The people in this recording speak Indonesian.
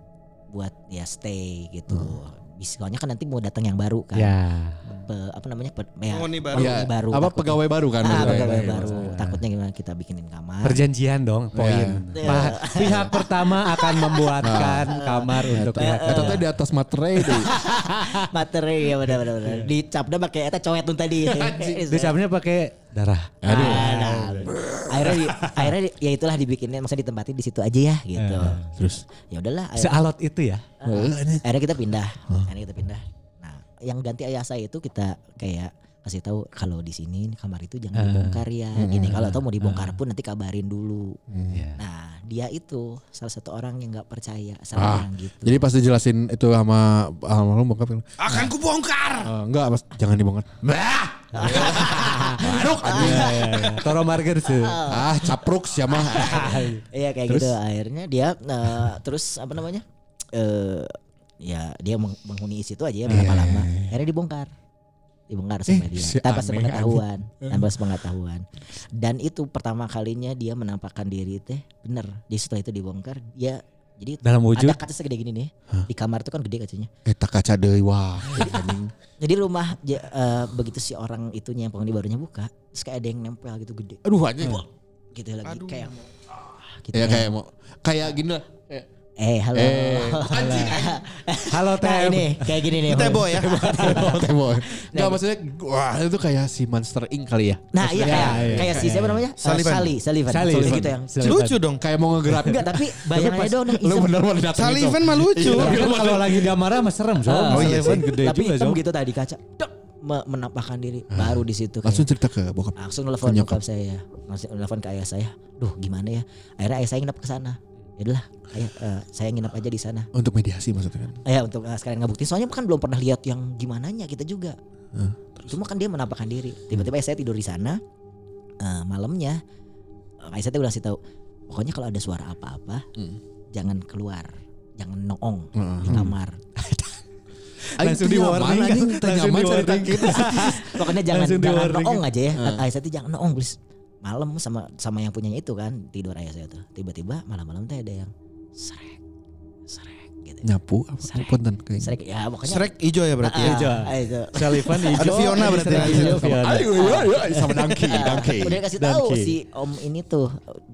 Buat ya stay gitu. Misalnya kan nanti mau datang yang baru kan. Ya. Pe- apa namanya? Pe, ya, Penghuni baru. penghuni Iya. baru. Apa takutnya. pegawai baru kan? Ah, maksudnya. pegawai Iya. baru. Takutnya gimana kita bikinin kamar. Perjanjian dong, poin. Iya. Pak, Pihak pertama akan membuatkan kamar untuk Eh, pihak Atau tadi kedua. ya. di atas materai deh. Materi ya benar-benar. Dicapnya pakai eta cowet tuh tadi. Iya. Dicapnya pakai darah. Aduh. Ah, nah. akhirnya di- akhirnya di- ya itulah dibikinnya maksudnya ditempatin di situ aja ya gitu Iya. Terus. ya udahlah akhirnya, Sealot itu ya. akhirnya kita pindah akhirnya kita pindah nah yang ganti ayah saya itu kita kayak kasih tahu kalau di sini kamar itu jangan dibongkar ya gini kalau tahu mau dibongkar pun nanti kabarin dulu Iya. nah dia itu salah satu orang yang nggak percaya Ah, sama orang gitu Jadi pas dijelasin itu sama almarhum bokap bilang, Akan kubongkar. "Eh, enggak mas, jangan dibongkar. Bah! Baruk anjing. Iya, iya, iya. Toro Marger tuh. Ah, capruk siapa? Iya kayak gitu akhirnya dia eh, terus apa namanya eh ya dia meng- menghuni situ aja ya berapa lama akhirnya dibongkar dibongkar sama Eh, dia si tanpa aneh, Eh. sepengetahuan tanpa sepengetahuan dan itu pertama kalinya dia menampakkan diri teh bener di setelah itu dibongkar dia jadi Nah, Dalam wujud. ada kaca segede gini nih di kamar tuh kan gede kacanya Eta kaca deui wah. anjing. jadi rumah ja- eh, begitu si orang itunya yang penghuni barunya buka terus kayak ada yang nempel gitu gede Aduh anjing. gitu lagi Aduh. kayak ah, gitu Ya ya. kayak mau kayak gini lah. Eh, eh halo Eh, anjing. Halo Nah Tem. ini kayak gini nih. Tebo ya. Tembok. Nah, gitu. Enggak maksudnya wah itu kayak si Monster Inc kali ya. Nah iya kayak iya, kayak si iya, iya. siapa namanya? Eh, Sullivan. Sali, Sullivan. Sali, Sullivan Sali. gitu yang. Sali. Lucu dong. Kayak mau ngegerakin. Enggak tapi bayangannya pas dong udah Lu iseng. bener bener datang Iya, Sullivan mah lucu. Tapi kan kalau lagi dia marah mah serem sob. Ah, Sullivan Tapi hitam sob. gitu tadi kaca. Dok. me- menampakkan diri baru di situ kayak- Langsung cerita ke bokap. langsung nelfon Ke Ah. nyokap. nyokap saya langsung nelfon ke ayah saya duh gimana ya akhirnya ayah saya nginep ke sana ya udahlah ayah eh, saya nginep aja di sana Untuk mediasi maksudnya kan. ya untuk eh, sekalian ngebuktiin soalnya kan belum pernah lihat yang gimananya kita juga Hah, cuma kan dia menampakkan diri tiba-tiba ayah saya tidur di sana eh, malamnya eh, ayah saya tuh udah kasih tahu pokoknya kalau ada suara apa-apa Hmm. jangan keluar jangan noong Heeh. di kamar Aing Langsung teu di nyaman, warning kan? anjing, teu Langsung nyaman di cerita warning. gitu. pokoknya jangan Langsung jangan di-warning. noong aja ya ayah saya tuh jangan noong please malam sama sama yang punyanya itu kan tidur ayah saya tuh tiba-tiba malam-malam tuh ada yang srek srek gitu Nyapu apa? Srek. Punten kayaknya. srek ya pokoknya Shrek hijau ya berarti ya. Ah, Hijau. ah, itu. Salivan hijau. Ada Fiona berarti Salivan lagi. hijau, Fiona. Ayo, ayo, ayo, iya, sama Dangki, Iya, Dangki. Nah, udah kasih tahu Donkey. si om ini tuh